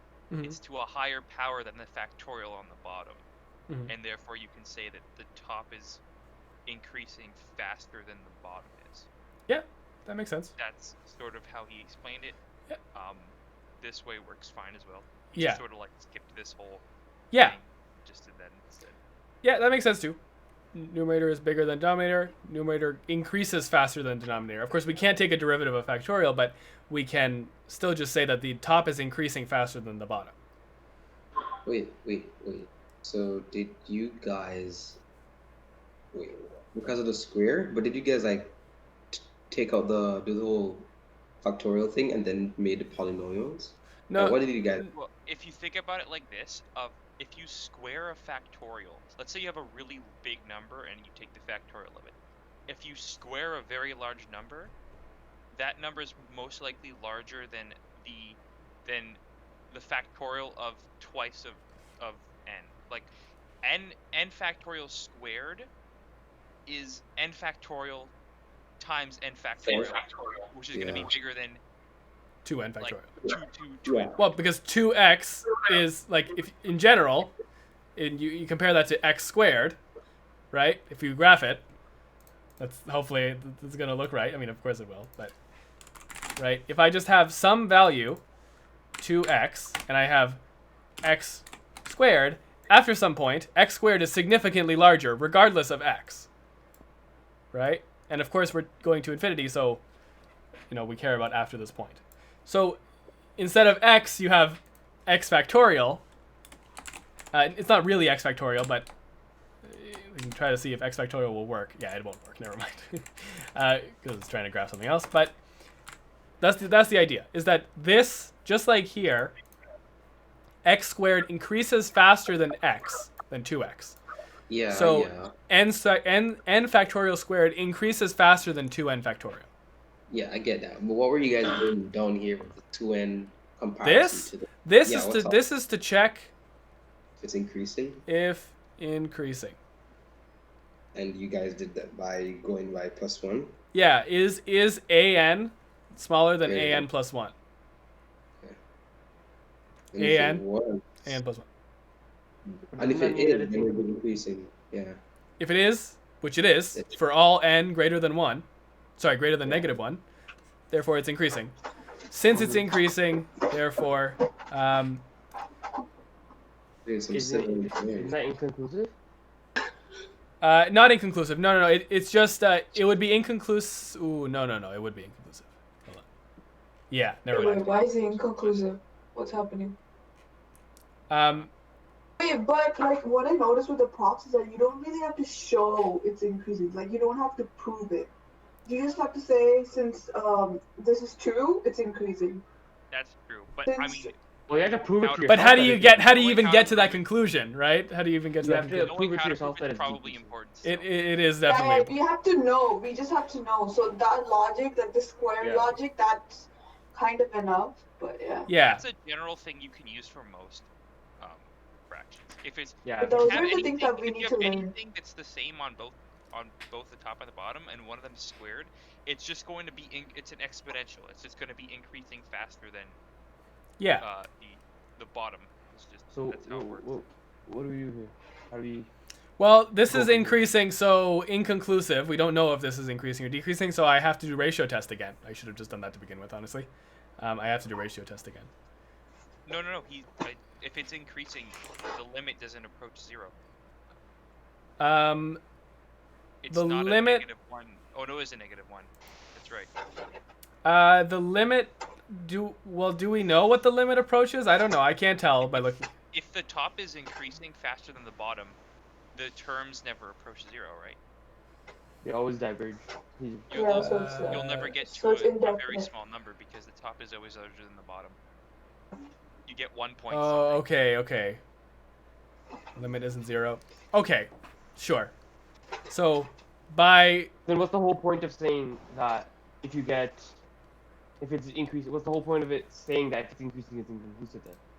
Mhm. it's to a higher power than the factorial on the bottom Mhm. and therefore you can say that the top is increasing faster than the bottom is That makes sense. that's sort of how he explained it Yeah. um this way works fine as well He Yeah. sort of like skipped this whole Yeah. thing, just did that instead Yeah, that makes sense too. Numerator is bigger than denominator. Numerator increases faster than denominator. Of course, we can't take a derivative of factorial, but we can still just say that the top is increasing faster than the bottom. Wait, wait, wait. So did you guys wait because of the square? But did you guys like t- take out the do the whole factorial thing and then made the polynomials? No, Or what did you guys? Well, if you think about it like this, of if you square a factorial, let's say you have a really big number and you take the factorial of it. If you square a very large number, that number is most likely larger than the than the factorial of twice of of n. Like n n factorial squared is n factorial times n factorial, which is going to Yeah. be bigger than two n like factorial. two two two Yeah. Well, because 2x is like if in general, and you, you compare that to x squared, right? If you graph it, that's hopefully th- it's gonna look right. I mean, of course it will, but right. If I just have some value, 2x, and I have x squared, after some point, x squared is significantly larger, regardless of x. Right? And of course, we're going to infinity, so you know we care about after this point. So instead of x, you have x factorial. Uh, it's not really x factorial, but uh, we can try to see if x factorial will work. Yeah, it won't work. Never mind, because it's trying to graph something else. But that's the, that's the idea. Is that this just like here, x squared increases faster than x than two x. Yeah. So- yeah. N, sa- n n factorial squared increases faster than two n factorial. Yeah, I get that. But what were you guys doing down here with the two n comparison This to the, this Yeah, is to what's up? this is to check it's increasing? if increasing. And you guys did that by going by plus one. Yeah, is is an smaller than Yeah. an plus one? And if it AN. was- An plus one. And if it is, then it would be increasing. Yeah. If it is, which it is, for all n greater than one, sorry, greater than negative one, therefore it's increasing. Since it's increasing, therefore, um, There's some Is it- similar Is things. that inconclusive? uh, not inconclusive. No, no, no. It, it's just uh, it would be inconclusive. Ooh, no, no, no. It would be inconclusive. Hold on. Yeah, never Wait, mind. why is it inconclusive? What's happening? Um, Wait, but like what I noticed with the props is that you don't really have to show it's increasing. Like you don't have to prove it. You just have to say since um this is true, it's increasing. That's true, but I mean, Well, you have to prove it to yourself. but how do that you it's get? inclusive. How do you even get to that conclusion? Right? How do you even get to You that? have to- conclusion? knowing prove it to how to yourself prove that it's it's probably decreasing. important. It, still. it, it is Yeah, definitely. we have to know. We just have to know. So that logic, like the square Yeah. logic, that's kind of enough. But yeah. Yeah. That's a general thing you can use for most um, fractions. If it's Yeah. But those have are the anything, things that we if you need have to learn. anything that's the same on both on both the top and the bottom, and one of them is squared, it's just going to be in, it's an exponential. It's just going to be increasing faster than Yeah. uh, the the bottom. It's just So that's how it works. What, what do we do here? How do we? Well, this is Cool. increasing, so inconclusive. We don't know if this is increasing or decreasing, so I have to do ratio test again. I should have just done that to begin with, honestly. Um, I have to do ratio test again. No, no, no. He I, if it's increasing, the limit doesn't approach zero. Um, It's The not limit- a negative one. Oh no, it is a negative one. That's right. uh, the limit. Do well. Do we know what the limit approaches? I don't know. I can't tell by looking. If the top is increasing faster than the bottom, the terms never approach zero, right? They always diverge. He's- You Yeah, lose- so it's, uh, you'll never get to so it's a, a very indefinite. small number because the top is always larger than the bottom. You get one point. Oh, okay, okay. Limit isn't zero. Okay, sure. So, by Then what's the whole point of saying that if you get, if it's increasing, what's the whole point of it saying that if it's increasing, it's inconclusive then?